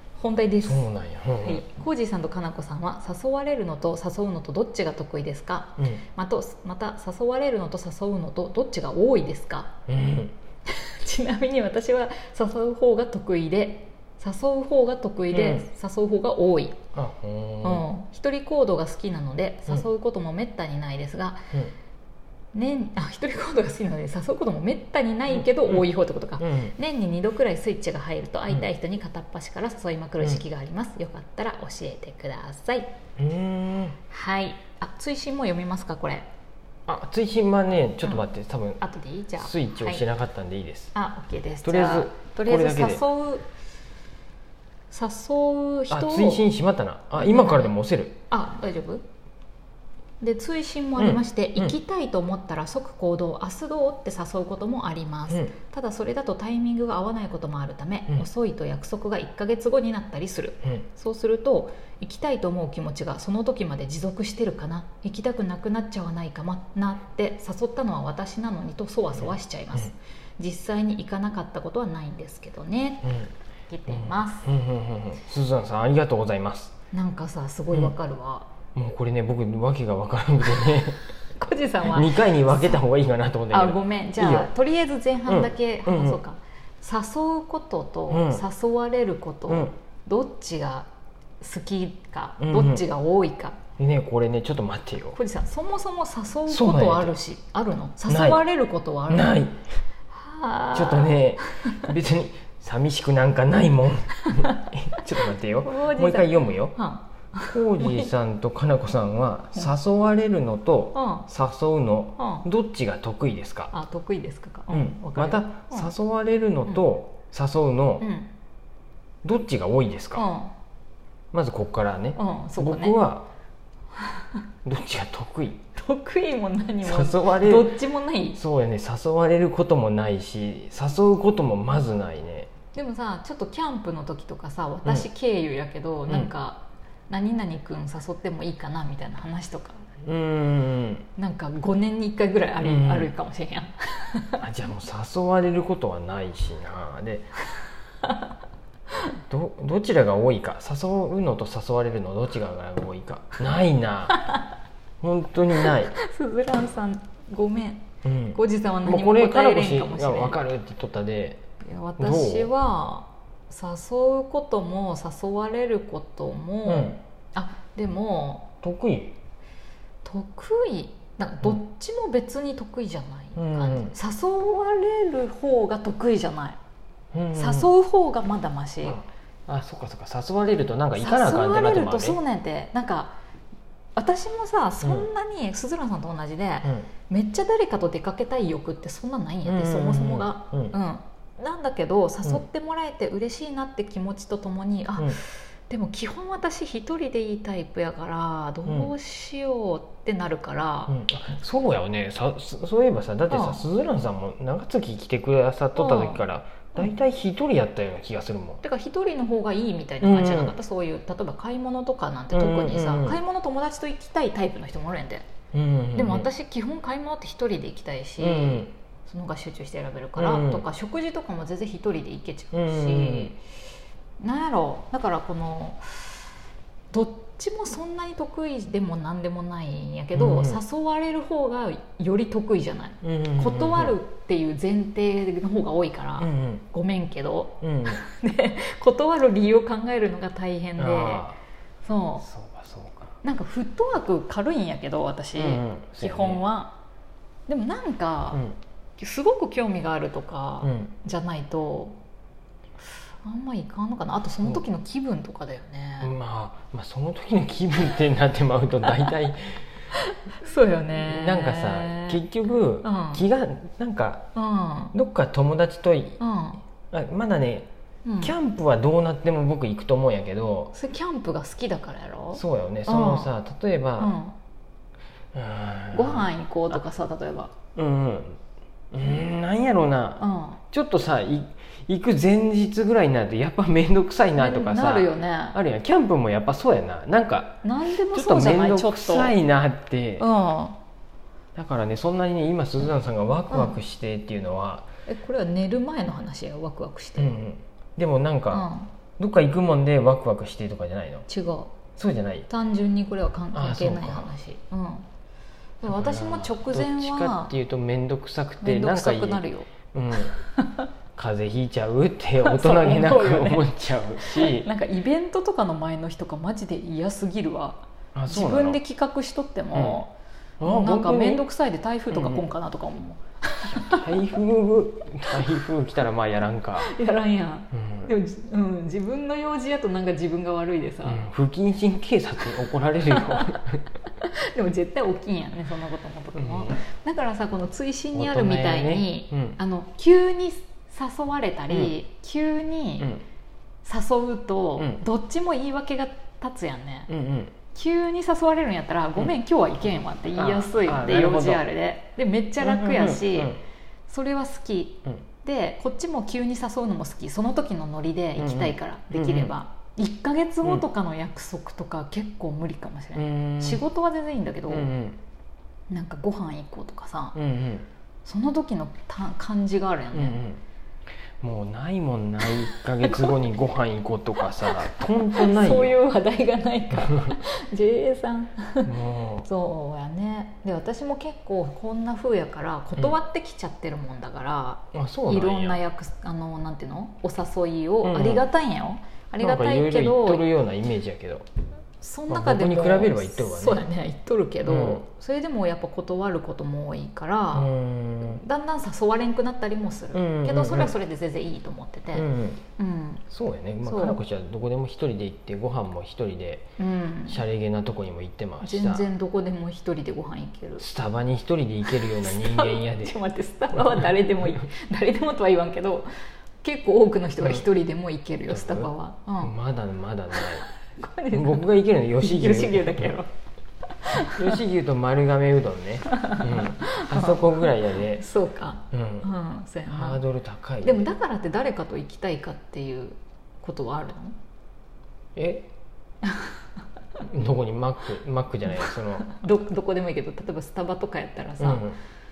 本題ですそうなんや。うん、はい、コージーさんとかなこさんは誘われるのと誘うのとどっちが得意ですかまたまた誘われるのと誘うのとどっちが多いですか うん、うん、ちなみに私は誘う方が得意で誘う方が得意で、うん誘う方が多い、あ、ううんん、一人行動が好きなのでうん誘うこともめったにないですが、うん、年あ一人行動が好きなので誘うこともめったにないけどうん多い方ってことか、うん、年に2度くらいスイッチが入ると会いたい人に片っ端から誘いまくる時期があります、よかったら教えてくださいうん、はいあ追伸も読みますかこれあ、追伸はね、ちょっと待って、多分後でいいじゃあスイッチをはいしなかったんでいいです。あ、オッケーです。とりあえずじゃとりあえこれだけでず誘う誘うあ、人を追伸しまったな。あ、今からでも押せる。あ大丈夫。で追伸もありまして、うん行きたいと思ったら即行動明日どうって誘うこともあります、うんただそれだとタイミングが合わないこともあるため、うん遅いと約束が1ヶ月後になったりするうん、そうすると行きたいと思う気持ちがその時まで持続してるかな行きたくなくなっちゃわないかもなって誘ったのは私なのにとそわそわしちゃいます、うん実際に行かなかったことはないんですけどねうん、来てます、うん、うん、うん、うん、スズアンさん、ありがとうございます。なんかさすごいわかるわ、もうこれね、僕わけがわからなくてね。コジさんは二回に分けた方がいいかなと思ってあごめんじゃあいいよとりあえず前半だけうん話そうか、誘うことと誘われること、うんどっちが好きか、うんうんどっちが多いかねこれねちょっと待ってよ小路さんそもそも誘うそうなんことやはあるしあるの誘ないわれることはあるのないはあちょっとね別に寂しくなんかないもん ちょっと待ってよおじさんもう一回読むよはコージさんとかなこさんは誘われるのとあ、誘うのうんどっちが得意ですか、うん、あ得意ですかううんん、わかまるた誘われるのと誘うのうんうんどっちが多いですか、まずここからねうんそこ僕ねはどっちが得意得意も何も誘われるどっちもないそうやね誘われることもないし誘うこともまずないねでもさちょっとキャンプの時とかさ私経由やけど、うんなんか何々くん誘ってもいいかなみたいな話とかうーんなんか5年に1回ぐらいあり、うんあるかもしれんやん あじゃあもう誘われることはないしなでどどちらが多いか誘うのと誘われるのどっちが多いかないな本当にない、すずらんさんごめんうん、ごじさんはもう何こもれか答らえこれしんかもしれがん分かるって取ったでいや私は誘うことも誘われることも、うんあでも得意得意なんかどっちも別に得意じゃないうん感じ、誘われる方が得意じゃない、うん誘う方がまだまし、あそっかそっか誘われるとなんか行誘かなあかんってなわっれてるまとうねそうなんやてなんか私もさそんなに鈴蘭さんと同じで、めっちゃ誰かと出かけたい欲ってそんなないんやて、うんそもそもが、うんうんなんだけど誘ってもらえて嬉しいなって気持ちとともに、あうんうんでも基本私一人でいいタイプやからどうしようってなるから、うん、あそうやよねさそそういえばさだってうさんすずらんさんも長月来てくださっとった時からう大ん体一人やったような気がするもんてか一人の方がいいみたいな感じじゃなかった、うそういう例えば買い物とかなんて特にさ、うんうんうん買い物友達と行きたいタイプの人もおるんやんで、うんうんうんでも私基本買い物って一人で行きたいし、うんうんその方が集中して選べるから、うんとか食事とかも全然一人で行けちゃうし、うんなんやろだからこのどっちもそんなに得意でも何でもないんやけど、うん誘われる方がより得意じゃない、うんうんうんうん断るっていう前提の方が多いから、うんうんごめんけどうんうんで断る理由を考えるのが大変でああそそうかそうかうなんかフットワーク軽いんやけど私、うんうん基本は。でもなんか、うんすごく興味があるとか、うんじゃないとあんまいかんのかなあとその時の気分とかだよね、まあまあその時の気分ってなってま うと大体そうよねなんかさ結局うん気がなんかうんどっか友達というんあまだねうんキャンプはどうなっても僕行くと思うんやけどそれキャンプが好きだからやろそうよねそのさ例えうば、ん、うーん、ご飯行こうとかさ例えば、うんうんうーんなんやろうな、うん、ちょっとさい行く前日ぐらいになるとやっぱ面倒くさいなとかさなるよねあるやんキャンプもやっぱそうやななんか何でもちょっそとうじゃない面ちょ倒っくとさいなってうんだからねそんなにね今鈴蘭さんがワクワクしてっていうのは、えこれは寝る前の話やワクワクしうてんうる、んでもなんうか、ん、どっか行くもんでワクワクしてとかじゃないの違うそうじゃない単純にこれは関あ係ないそうか話うんでも私も直前どっちかはっていうと面倒くさくて面倒くさなくなんかるようん、風邪ひいちゃうって大人げなくそう思うよね思っちゃう しなんかイベントとかの前の日とかマジで嫌すぎるわあそう自なの分で企画しとっても、あもうなんか本当に面倒くさいで台風とか来んかなとか思台風台風来たらまあやらんか、う、やらんやんうんでも、じうん、自分の用事やとなんか自分が悪いでさ、うん不謹慎警察に怒られ るよ、でも絶対大きいんやんねそんなこともとかうも、んだからさこの追伸にあるみたいに、大人やねうんあの急に誘われたり、急にうん誘うと、うんどっちも言い訳が立つやんね、うんうん急に誘われるんやったら「ごめん今日は行けんわ」って言いやすいあっあてなるほど用事あるででめっちゃ楽やし、うんそれは好きうんでこっちも急に誘うのも好きその時のノリで行きたいから、うんうんできれば、1か月後とかの約束とか結構無理かもしれうない、ん、仕事は全然いいんだけど、うんうんなんかご飯行こうとかさ、うんうんその時のた感じがあるようんうね、んもうないもんな1か月後にご飯行こうとかさとんとないよそういう話題がな いから JA さんもそうやねで私も結構こんな風やから断ってきちゃってるもんだから、うあそうなんいやろんな約あのなんていうのお誘いをうんありがたいんやよ、ありがたいなんかけいろいろ言どっとるようなイメージやけどその中でも、まあ僕に比べれば言っとるわねそうやね言っとるけど、うんそれでもやっぱ断ることも多いかうら、んだんだん誘われんくなったりもする、うんうんうんけどそれはそれで全然いいと思っててうんうんうんそうやねまあそうかなこちゃんどこでも一人で行ってご飯も一人でうんシャレげなとこにも行ってますし全さ然どこでも一人でご飯行けるスタバに一人で行けるような人間やでちょっと待ってスタバは誰で もいい誰でもとは言わんけど結構多くの人が一人でも行けるよ、うんスタバは、うんまだま だないこれで 僕が行けるの吉牛吉牛だけや ろ吉牛と丸亀うどんね、うん、あそこぐらいやで、そうかう、うんんそうやハーなドル高いねでもだからって誰かと行きたいかっていうことはあるのえどこにマックマックじゃないそのどどこでもいいけど例えばスタバとかやったらさ、うん